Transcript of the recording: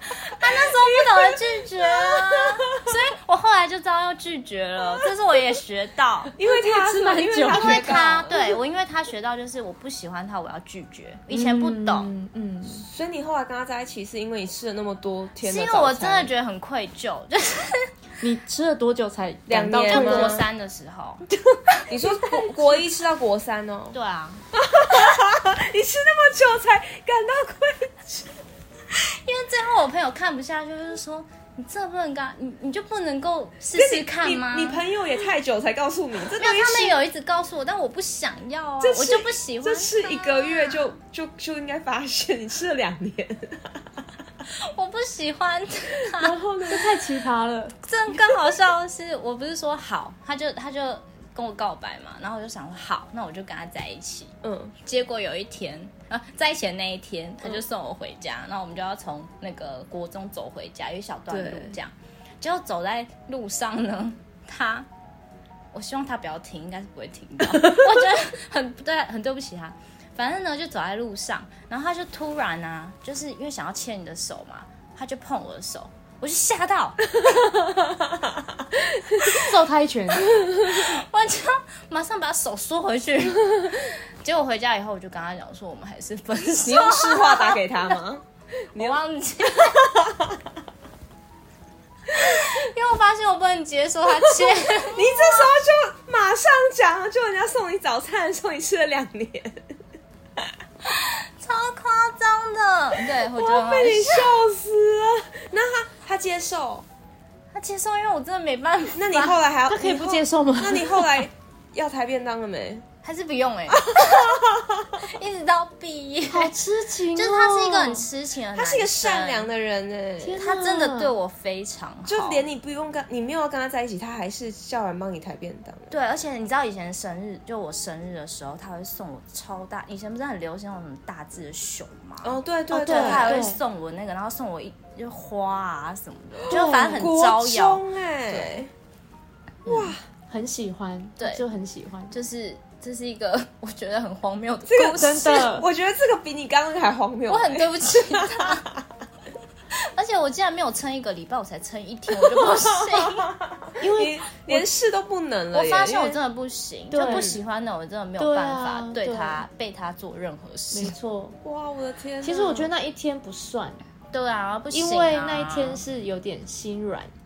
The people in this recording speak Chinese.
他那时候不懂得拒绝啊，所以我后来就知道要拒绝了。这是我也学到，因为他吃蛮久因为他因为学到他，对我，因为他学到就是我不喜欢他，我要拒绝。以前不懂，嗯，嗯，所以你后来跟他在一起，是因为你吃了那么多天是的因早餐，为我真的觉得很愧疚，就是你吃了多久才感到两就年吗国三的时候，得你说 国国一吃到国三哦，对啊，你吃那么久才感到愧疚，因为最后我朋友看不下去，他就说你这不能干，你你就不能够试试看吗？你你朋友也太久才告诉你，这没有，东西他们有一直告诉我，但我不想要啊这，是我就不喜欢。啊这吃一个月，就就就应该发现，你吃了两年。 我不喜欢他。然后呢？这太奇葩了，这更好笑的是，我不是说好，他就他就跟我告白嘛，然后我就想说好，那我就跟他在一起。嗯，结果有一天，啊，在一起的那一天，他就送我回家，那、我们就要从那个国中走回家，有一小段路对这样。结果走在路上呢，他，我希望他不要听，应该是不会听到，我觉得很不对，很对不起他。反正呢，就走在路上，然后他就突然啊，就是因为想要牵你的手嘛，他就碰我的手，我就吓到，揍他 一拳，我就马上把手缩回去。 结果回家以后，我就跟他讲说，我们还是分手 你。用市话打给他吗？我忘记了，因为我发现我不能接受他切， 你这时候就马上讲，就人家送你早餐的时候，你吃了两年，超夸张的。对，我觉得我很要好被你笑笑死了。那他他接受，他接受，因为我真的没办法。那你后来还要他可以不你后接受吗？ 那你后来要抬便当了没？还是不用 哎、一直到毕业，好痴情哦，就是他是一个很痴情的男生，他是一个善良的人哎、天哪他真的对我非常好，就连你不用跟你没有要跟他在一起，他还是叫人帮你抬便当欸。对，而且你知道以前生日，就我生日的时候，他会送我超大，以前不是很流行那种很大只的熊吗？哦，对对哦对，对，他还会对送我那个，然后送我一就花啊什么的，对就反正很招国摇，中欸哎、很喜欢，对就很喜欢，就是这是一个 我觉得很荒谬的这故个事，真的 我觉得这个比你刚刚那个还荒谬 欸、我很对不起他。 而且我竟然没有撑一个礼拜，我才撑一天，我就不 行。因为你连试都不能了我耶。发现我因为真的不行，对就不喜欢的我真的没有对办啊法对对他被他做任何没事。错。哇，我的天啊！其实我觉得那一天不算，对啊，不行啊、因为那一天是有点心软，